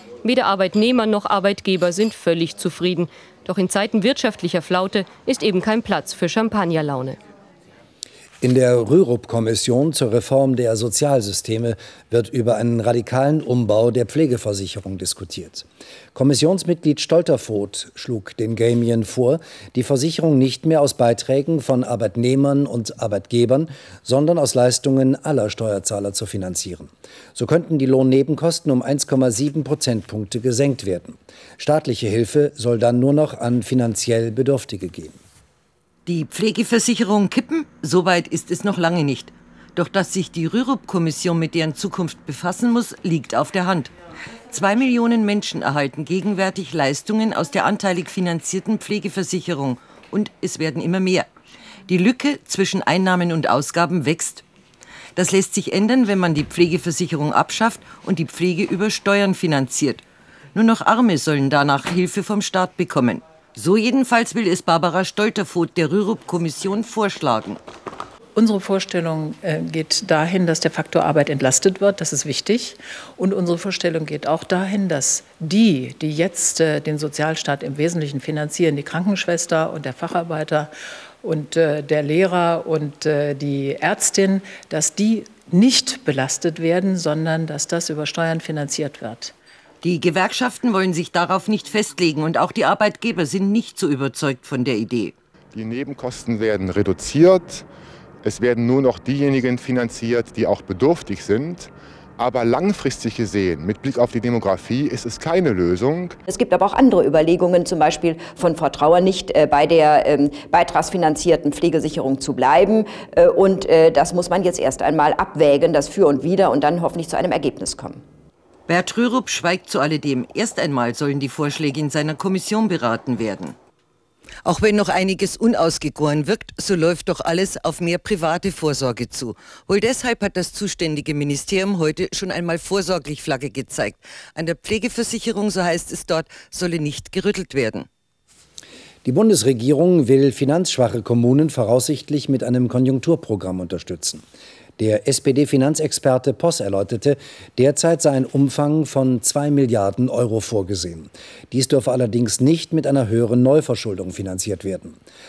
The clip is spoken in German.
Weder Arbeitnehmer noch Arbeitgeber sind völlig zufrieden. Doch in Zeiten wirtschaftlicher Flaute ist eben kein Platz für Champagnerlaune. In der Rürup-Kommission zur Reform der Sozialsysteme wird über einen radikalen Umbau der Pflegeversicherung diskutiert. Kommissionsmitglied Stolterfoth schlug den Gremien vor, die Versicherung nicht mehr aus Beiträgen von Arbeitnehmern und Arbeitgebern, sondern aus Leistungen aller Steuerzahler zu finanzieren. So könnten die Lohnnebenkosten um 1,7 Prozentpunkte gesenkt werden. Staatliche Hilfe soll dann nur noch an finanziell Bedürftige gehen. Die Pflegeversicherung kippen? Soweit ist es noch lange nicht. Doch dass sich die Rürup-Kommission mit deren Zukunft befassen muss, liegt auf der Hand. Zwei Millionen Menschen erhalten gegenwärtig Leistungen aus der anteilig finanzierten Pflegeversicherung und es werden immer mehr. Die Lücke zwischen Einnahmen und Ausgaben wächst. Das lässt sich ändern, wenn man die Pflegeversicherung abschafft und die Pflege über Steuern finanziert. Nur noch Arme sollen danach Hilfe vom Staat bekommen. So jedenfalls will es Barbara Stolterfoth der Rürup-Kommission vorschlagen. Unsere Vorstellung äh, geht dahin, dass der Faktor Arbeit entlastet wird. Das ist wichtig. Und unsere Vorstellung geht auch dahin, dass die, die jetzt äh, den Sozialstaat im Wesentlichen finanzieren, die Krankenschwester und der Facharbeiter und äh, der Lehrer und die Ärztin, dass die nicht belastet werden, sondern dass das über Steuern finanziert wird. Die Gewerkschaften wollen sich darauf nicht festlegen und auch die Arbeitgeber sind nicht so überzeugt von der Idee. Die Nebenkosten werden reduziert. Es werden nur noch diejenigen finanziert, die auch bedürftig sind. Aber langfristig gesehen, mit Blick auf die Demografie, ist es keine Lösung. Es gibt aber auch andere Überlegungen, zum Beispiel von Frau Trauer nicht äh, bei der ähm, beitragsfinanzierten Pflegesicherung zu bleiben. Äh, und äh, das muss man jetzt erst einmal abwägen, das Für und Wider, und dann hoffentlich zu einem Ergebnis kommen. Bert Rürup schweigt zu alledem. Erst einmal sollen die Vorschläge in seiner Kommission beraten werden. Auch wenn noch einiges unausgegoren wirkt, so läuft doch alles auf mehr private Vorsorge zu. Wohl deshalb hat das zuständige Ministerium heute schon einmal vorsorglich Flagge gezeigt. An der Pflegeversicherung, so heißt es dort, solle nicht gerüttelt werden. Die Bundesregierung will finanzschwache Kommunen voraussichtlich mit einem Konjunkturprogramm unterstützen. Der SPD-Finanzexperte Poss erläuterte, derzeit sei ein Umfang von 2 Milliarden Euro vorgesehen. Dies dürfe allerdings nicht mit einer höheren Neuverschuldung finanziert werden.